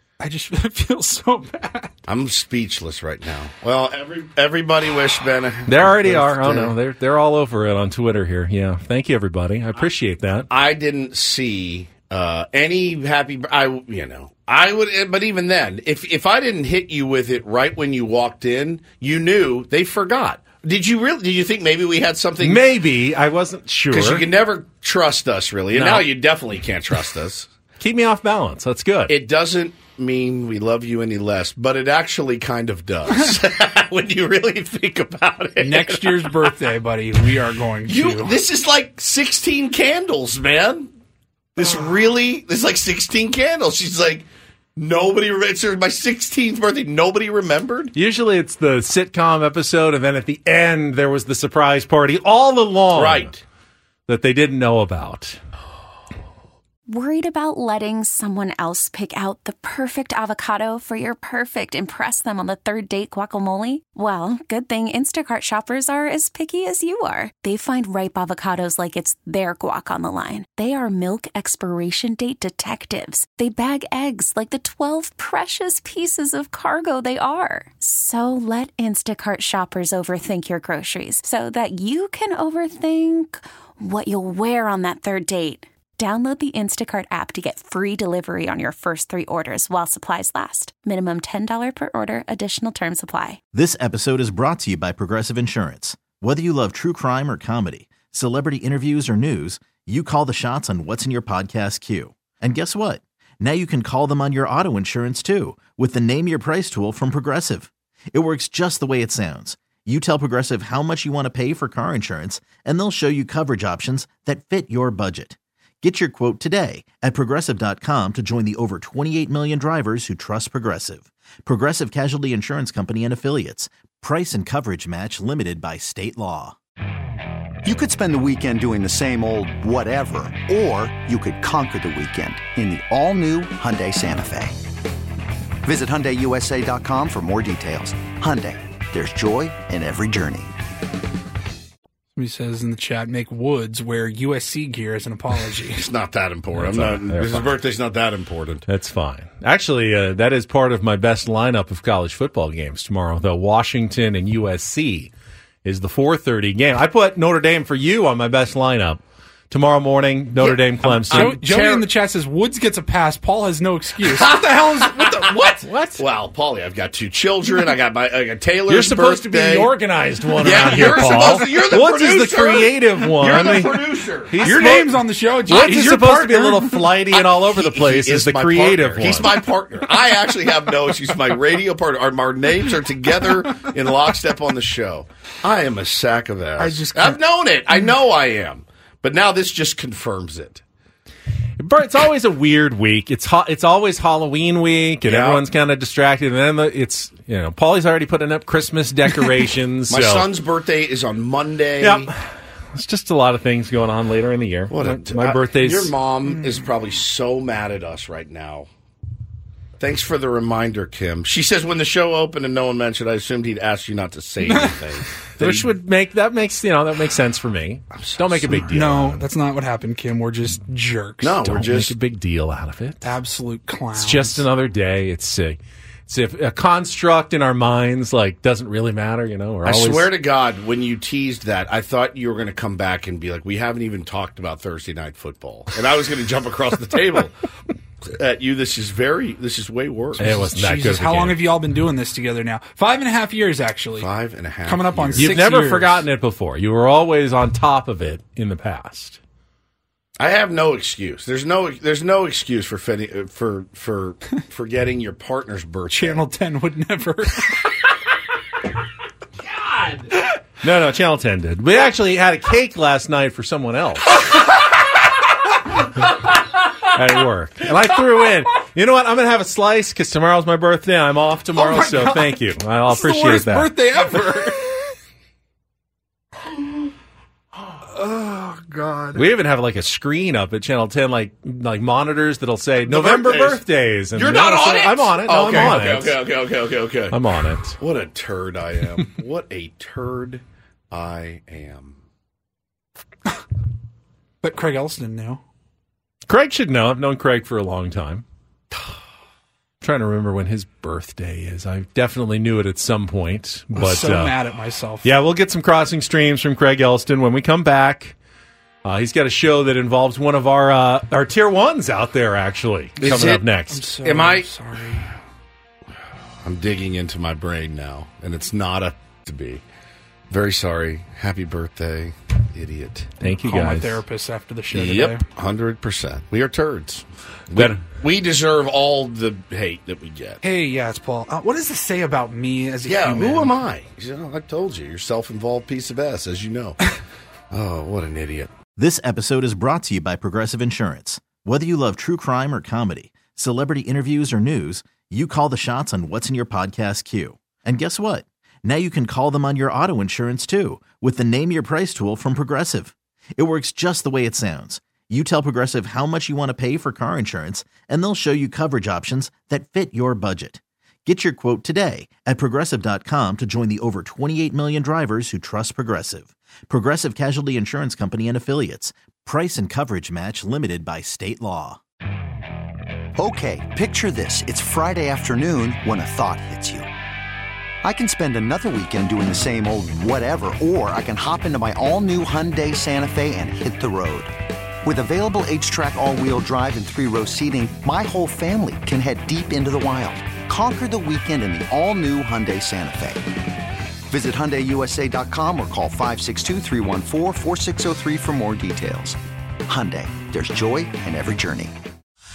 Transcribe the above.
I just feel so bad. I'm speechless right now. Well, every everybody wish Ben. a They already happy are. Oh no, birthday. they're they're all over it on Twitter here. Yeah, thank you everybody. I appreciate that. I didn't see uh, any happy. I you know I would, eh, but even then, if if I didn't hit you with it right when you walked in, you knew they forgot. Did you really? Did you think maybe we had something? Maybe I wasn't sure. Because you can never trust us, really, and No. now you definitely can't trust us. Keep me off balance. That's good. It doesn't mean we love you any less, but it actually kind of does when you really think about it. Next year's birthday, buddy, we are going You, to. this is like 16 candles, man. This really, this is like 16 candles. She's like, nobody, rem- it's my 16th birthday. Nobody remembered. Usually it's the sitcom episode, and then at the end there was the surprise party all along, Right. That they didn't know about. Worried about letting someone else pick out the perfect avocado for your perfect impress them on the third date guacamole? Well, good thing Instacart shoppers are as picky as you are. They find ripe avocados like it's their guac on the line. They are milk expiration date detectives. They bag eggs like the 12 precious pieces of cargo they are. So let Instacart shoppers overthink your groceries so that you can overthink what you'll wear on that third date. Download the Instacart app to get free delivery on your first three orders while supplies last. Minimum $10 per order, additional term supply. This episode is brought to you by Progressive Insurance. Whether you love true crime or comedy, celebrity interviews or news, you call the shots on what's in your podcast queue. And guess what? Now you can call them on your auto insurance too with the Name Your Price tool from Progressive. It works just the way it sounds. You tell Progressive how much you want to pay for car insurance, and they'll show you coverage options that fit your budget. Get your quote today at progressive.com to join the over 28 million drivers who trust Progressive. Progressive Casualty Insurance Company and Affiliates. Price and coverage match limited by state law. You could spend the weekend doing the same old whatever, or you could conquer the weekend in the all-new Hyundai Santa Fe. Visit HyundaiUSA.com for more details. Hyundai, there's joy in every journey. Somebody says in the chat, make Woods wear USC gear as an apology. It's not that important. That's all right. I'm not, They're his fine. birthday's not that important. That's fine. Actually, uh, that is part of my best lineup of college football games tomorrow. The Washington and USC is the 4:30 game. I put Notre Dame for you on my best lineup tomorrow morning. Notre Dame, Clemson. Joey, Joey in the chat says Woods gets a pass. Paul has no excuse. What the hell is? What the, what? What? Well, Paulie, I've got two children. I got my I got Taylor's You're supposed to birthday. be the organized one Yeah, around here, you're Paul. supposed to- you're the Woods is the producer. creative one. You're I mean, the producer. he's Your supposed- name's on the show, John. Woods is Your supposed to be a partner. little flighty and all over the He- place. he is the my creative partner. one. He's my partner. I actually have no issues. My radio partner. Our, our names are together in lockstep on the show. I am a sack of ass. I just I've known it. I know I am. But now this just confirms it. Bert, it's always a weird week. It's ho- it's always Halloween week, and Yeah. everyone's kind of distracted. And then the, it's you know, Paulie's already putting up Christmas decorations. My so son's birthday is on Monday. Yep. it's just a lot of things going on later in the year. What a my, my I- birthday's Your mom is probably so mad at us right now. Thanks for the reminder, Kim. She says when the show opened and no one mentioned, I assumed he'd ask you not to say anything. That which he- would make that makes you know that makes sense for me. Don't make a big deal. No, that's not what happened, Kim. We're just jerks. no, Don't we're just make a big deal out of it. Absolute clowns. It's just another day. It's sick. It's if a construct in our minds like doesn't really matter. You know, we're I always swear to God, when you teased that, I thought you were going to come back and be like, "We haven't even talked about Thursday night football," and I was going to jump across the table at you. This is very, this is way worse. it wasn't that good. Jesus, of a how long game. have you all been doing this together now? Five and a half years, actually. Five and a half. Coming up on years. You've six never years. forgotten it before. You were always on top of it in the past. I have no excuse. There's no, there's no excuse for fin- for for forgetting your partner's birthday. Channel 10 would never. No, no, Channel 10 did. We actually had a cake last night for someone else. At work. And I threw in, you know what? I'm going to have a slice because tomorrow's my birthday. and I'm off tomorrow, Oh my so God. thank you. I'll It's the appreciate worst that. birthday ever. Oh, We even have like a screen up at Channel 10, like like monitors that'll say November birthdays. birthdays. and You're not that'll on say- it. I'm on it. No, okay, I'm on okay, it. Okay, okay, okay, okay, okay. I'm on it. what a turd I am. what a turd I am. but Craig Elston knew. Craig should know. I've known Craig for a long time. trying to remember when his birthday is. I definitely knew it at some point, I'm but so uh, mad at myself. yeah, we'll get some crossing streams from Craig Elston when we come back. Uh, he's got a show that involves one of our uh, our tier ones out there. Actually, Is coming up it- I'm next. so Am I- sorry. I'm digging into my brain now, and it's not up to be. Very sorry. Happy birthday, idiot. Thank you Call my guys. therapist after the show today. Yep, hundred percent. We are turds. Better- We deserve all the hate that we get. Hey, yeah, it's Paul. Uh, what does this say about me as a Yeah, human? who am I? You know, I told you, you're self-involved piece of ass, as you know. oh, what an idiot! This episode is brought to you by Progressive Insurance. Whether you love true crime or comedy, celebrity interviews or news, you call the shots on what's in your podcast queue. And guess what? Now you can call them on your auto insurance too with the Name Your Price tool from Progressive. It works just the way it sounds. You tell Progressive how much you want to pay for car insurance, and they'll show you coverage options that fit your budget. Get your quote today at progressive.com to join the over 28 million drivers who trust Progressive. Progressive Casualty Insurance Company and Affiliates. Price and coverage match limited by state law. Okay, picture this. It's Friday afternoon when a thought hits you. I can spend another weekend doing the same old whatever, or I can hop into my all new Hyundai Santa Fe and hit the road. With available H track, all wheel drive, and three row seating, my whole family can head deep into the wild. Conquer the weekend in the all new Hyundai Santa Fe. Visit HyundaiUSA.com or call 562-314-4603 for more details. Hyundai, there's joy in every journey.